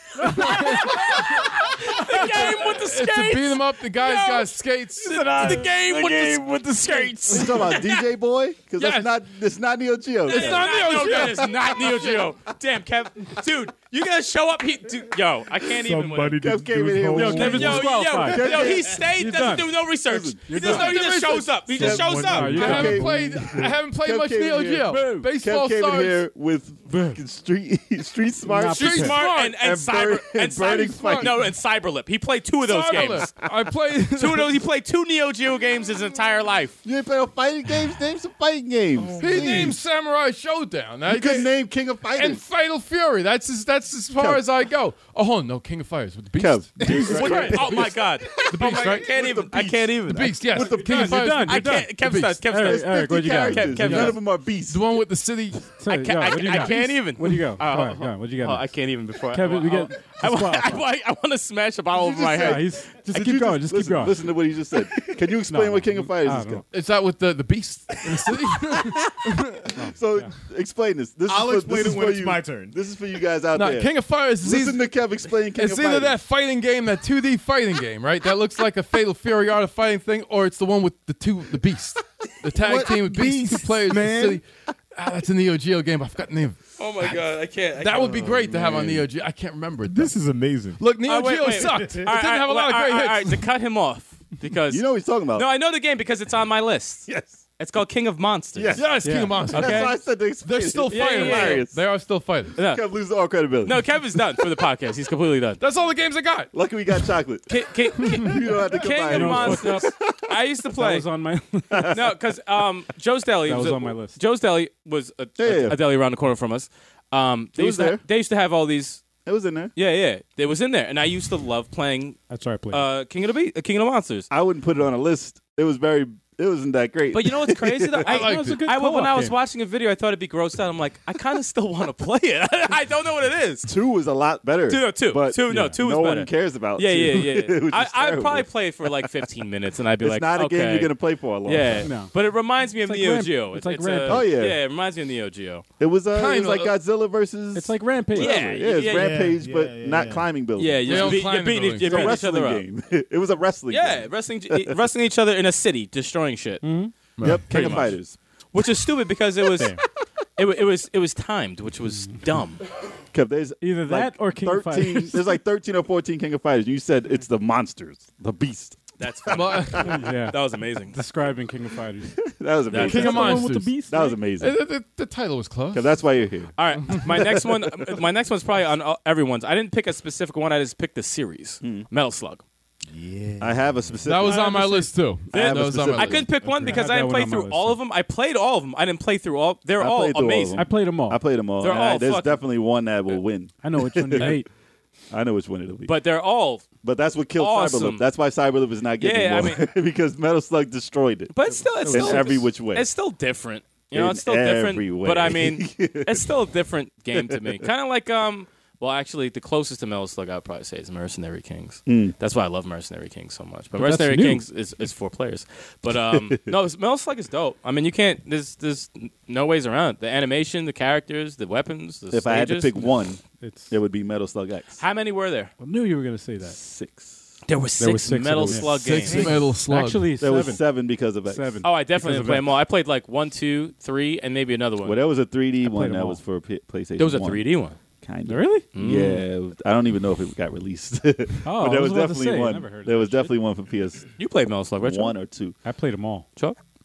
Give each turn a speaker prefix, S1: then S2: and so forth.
S1: The game with the
S2: It's a beat
S1: skates.
S2: 'em up. The guy's
S1: No.
S2: got skates.
S1: The game with uh, the, with the skates.
S3: You talking about DJ Boy? Because
S1: Yes.
S3: that's not it's not Neo Geo.
S1: It's not Neo Geo. That is not Neo Geo. Damn, Kev, dude, you gonna show up? He, dude, yo, I can't even. Win.
S4: Somebody
S3: Kev
S4: didn't
S3: came
S4: do
S3: in
S4: his
S3: here
S4: whole
S3: with-
S5: Kev
S1: Yo,
S4: homework.
S5: is
S1: yo, yo,
S5: disqualified.
S1: he stayed, doesn't do no research. He just, no, he just shows up. He just shows up.
S2: I
S5: Kev
S2: haven't
S3: came-
S2: played. I haven't played
S3: Kev
S2: much
S3: came
S2: Neo
S3: in here.
S2: Geo.
S5: Boom.
S2: Baseball
S3: Kev came in
S2: stars.
S3: here with fucking street street smart.
S5: Not
S1: Street
S5: prepared.
S1: smart and, and
S3: and
S1: Cyber and
S2: Burning
S1: Cyber,
S2: Fight.
S1: No, and Cyberlip. He played two of those games.
S2: I played
S1: Two of those. He played two Neo Geo games his entire life.
S3: You ain't play no fighting games? Name some fighting games.
S2: He named Samurai Showdown. That-
S3: You couldn't name King of Fighters.
S2: and Fatal Fury. That's as that's as far
S3: Kev.
S2: as I go. Oh hold on, no, King of Fighters with the beast.
S3: Kev,
S1: What- oh my god! oh my, I
S2: right?
S1: can't even. I can't even.
S2: The beast, yes.
S3: With the
S2: King of
S3: beast.
S2: Fighters.
S5: You're done.
S1: I can't.
S2: The
S1: Kev
S2: beast.
S1: starts. Kev
S5: Eric,
S1: starts.
S5: Eric, what you got?
S1: Kev, Kev,
S3: None
S1: Kev.
S3: of them are beasts.
S2: The one with the city.
S5: So,
S1: I can't-
S5: yo,
S1: I-
S5: what do you
S1: I
S5: got?
S1: can't even.
S5: What do you got?
S1: Oh,
S5: All right, all right, what you got?
S1: Oh, I can't Oh, even before.
S5: Kevin, we get.
S1: I, I,
S5: disqualified.
S1: I, I want to smash a bottle over
S3: just
S1: my
S3: said-
S1: head.
S5: Nah, he's- just
S3: Did
S5: keep
S3: you
S5: going.
S3: just
S5: Just
S3: listen,
S5: keep going.
S3: Listen to what he just said. Can you explain
S5: No,
S3: what King of Fighters
S5: I
S3: is?
S5: don't know.
S3: Kev?
S2: It's that with the the beast. in the city?
S3: So explain this. this is
S4: I'll
S3: for,
S4: explain
S3: this
S4: it
S3: is
S4: when
S3: for
S4: it's
S3: you-
S4: my turn.
S3: This is for you guys out
S2: no,
S3: there.
S2: King of Fighters is
S3: Listen
S2: easy-
S3: to Kev explain King
S2: It's
S3: of
S2: either
S3: Fighters.
S2: that fighting game, that 2D fighting game, right? That looks like a Fatal Fury art of fighting thing, or it's the one with the two, the Beast, the tag team with Beast, two players,
S4: man?
S2: The city. Ah, that's a Neo Geo game. I forgot the name.
S1: Oh my god! I can't. I
S2: That
S1: can't.
S2: would be great to have on Neo Geo. I can't remember it. Though.
S4: This is amazing.
S2: Look, Neo
S1: Oh, wait,
S2: Geo
S1: wait.
S2: sucked. it didn't have a lot of great
S1: all right,
S2: hits.
S1: all right, to cut him off because
S3: You know what he's talking about.
S1: No, I know the game because it's on my list.
S3: yes.
S1: It's called King of Monsters.
S3: Yes.
S2: Yes, King
S5: Yeah.
S2: of Monsters.
S3: That's
S1: Okay.
S3: why I said they
S2: They're still
S1: Yeah,
S2: fighting.
S1: yeah, yeah.
S3: Hilarious.
S2: They are still fighting.
S1: No,
S3: Kev loses all credibility.
S1: no, Kevin's done for the podcast. He's completely done.
S2: That's all the games I got.
S3: Lucky we got chocolate.
S1: Ki- ki- ki-
S3: You don't have to come
S1: King
S3: by
S1: of
S3: anymore.
S1: Monsters. I used to
S5: That
S1: play.
S5: was on my.
S1: no, because um, Joe's Deli
S5: That was
S1: a-
S5: on my list.
S1: Joe's Deli was a,
S3: Yeah, yeah, yeah.
S1: a, deli around the corner from us. Um, they
S3: It
S1: used
S3: was
S1: to
S3: there.
S1: they used to have all these.
S3: It was in there.
S1: Yeah, yeah, it was in there, and I used to love playing
S5: That's right, please.
S1: uh, King of the Be- uh, King of the Monsters.
S3: I wouldn't put it on a list. It was very. It wasn't that great.
S1: But you know what's crazy? Though? I,
S2: liked
S1: no, it's a
S2: it.
S1: good I- when
S5: co-op
S1: I was
S5: game.
S1: watching a video, I thought it'd be grossed out. I'm like, I kind of still want to play it. I don't know what it is.
S3: two was a lot better.
S1: Two, no, two.
S3: but
S1: Two, no, two is
S3: No
S1: better.
S3: one cares about.
S1: Yeah,
S3: two,
S1: yeah, yeah.
S3: which
S1: I,
S3: is
S1: I'd
S3: terrible.
S1: probably play it for like 15 minutes, and I'd be
S3: It's
S1: like,
S3: not a
S1: okay.
S3: game you're gonna play for a long.
S1: Yeah,
S3: time.
S5: No.
S1: but it reminds me of
S5: like
S1: Neo
S5: Ramp-
S1: Geo.
S5: it's like
S1: a-
S5: Rampage.
S3: Oh, yeah.
S1: yeah. It reminds me of Neo Geo.
S3: It was. Uh, it
S2: Kinda.
S3: was like Godzilla versus.
S5: it's like Rampage.
S1: Yeah.
S3: Yeah, it's
S1: Yeah, yeah,
S3: rampage,
S4: yeah,
S3: but
S4: yeah,
S3: not
S4: yeah.
S3: climbing buildings.
S1: Yeah,
S3: It's
S2: They
S1: you're,
S2: don't
S1: be,
S2: climb
S1: you're
S2: the
S1: beating,
S2: buildings.
S1: you're
S3: a
S1: beating each
S3: wrestling
S1: other up.
S3: game. it was a wrestling
S1: Yeah,
S3: game.
S1: wrestling, eh, wrestling each other in a city, destroying shit,
S3: Yep, King
S1: Pretty
S3: of
S1: much.
S3: Fighters.
S1: which is stupid because it was, it, wa- it was, it was timed, which was dumb.
S3: Kev, there's
S5: Either
S3: like
S5: that or King
S3: 13
S5: of Fighters.
S3: There's like 13 or 14 King of Fighters. You said it's the monsters, the beast.
S1: That's funny.
S2: Well,
S5: yeah.
S1: that was amazing.
S5: Describing King of Fighters.
S3: That was amazing.
S2: King of
S5: The one with the
S2: Monsters.
S5: beast.
S3: that was
S5: right?
S3: amazing.
S2: the, the- the title was close.
S3: Kev, that's why you're here.
S1: All right, my next one, my next one's probably on uh, everyone's. I didn't pick a specific one. I just picked the series,
S3: Hmm.
S1: Metal Slug.
S3: I have a specific.
S2: That was on my list too.
S3: I have
S2: That
S3: a
S2: was on my
S3: specific-
S1: I
S2: list.
S1: couldn't pick one because
S5: I
S1: I
S5: had
S1: didn't
S5: that
S1: play
S5: one on my
S1: through
S5: list,
S1: all
S5: too.
S1: of them. I played all of them. I didn't play through all. They're
S3: I
S1: all
S3: played through all of
S1: amazing.
S5: I played them all.
S3: I
S5: I,
S3: played them all.
S1: They're
S3: and I-
S1: all
S3: there's
S1: fucking-
S3: definitely one that will win.
S5: know which one you hate.
S3: I know which one it'll be. But,
S1: but they're all.
S3: that's what killed
S1: Awesome.
S3: Cyberloop. That's why Cyberloop is not getting
S1: Yeah,
S3: more.
S1: I
S3: because Metal Slug destroyed it.
S1: But it's still, it's
S3: In
S1: still
S3: every which way.
S1: It's still different. You know,
S3: In
S1: it's still
S3: every
S1: different.
S3: way.
S1: But I mean, it's still a different game to me. Kind of like um. Well, actually, the closest to Metal Slug I'd probably say is Mercenary Kings.
S3: Hmm.
S1: That's why I love Mercenary Kings so much. But,
S5: But that's
S1: Mercenary
S5: new.
S1: Kings is, is four players. But um, no, it's- Metal Slug is dope. I mean, you can't. There's there's no ways around it. the animation, the characters, the weapons. The
S3: if I had to
S1: stages.
S3: pick one,
S5: It's,
S3: it would be Metal Slug X.
S1: how many were there?
S5: I knew you were going to say that.
S3: Six.
S1: There were six,
S5: There were six of
S1: Metal
S5: them.
S1: Slug
S2: Six
S1: games.
S2: Metal Slug.
S5: Actually,
S3: There
S5: seven.
S3: was seven because of X.
S5: Seven.
S1: Oh, I definitely
S5: Because
S1: didn't
S5: of
S1: play
S5: that.
S1: them all. I played like one, two, three, and maybe another one.
S3: Well, there was a 3D one
S5: them
S3: that
S5: all.
S3: was for P- PlayStation.
S1: There was a
S3: 1,
S1: 3D one.
S3: Kind of.
S5: Really?
S1: Hmm.
S3: Yeah,
S1: Mm.
S3: I don't even know if it got released. but there
S5: Oh, I was,
S3: was,
S5: about to
S3: definitely
S5: say, I
S3: one.
S5: never heard of
S3: there
S5: that
S3: was
S5: shit.
S3: definitely one for PS
S1: You played Metal Slug, right? Chuck?
S3: one or two.
S5: I played them all.
S1: Chuck?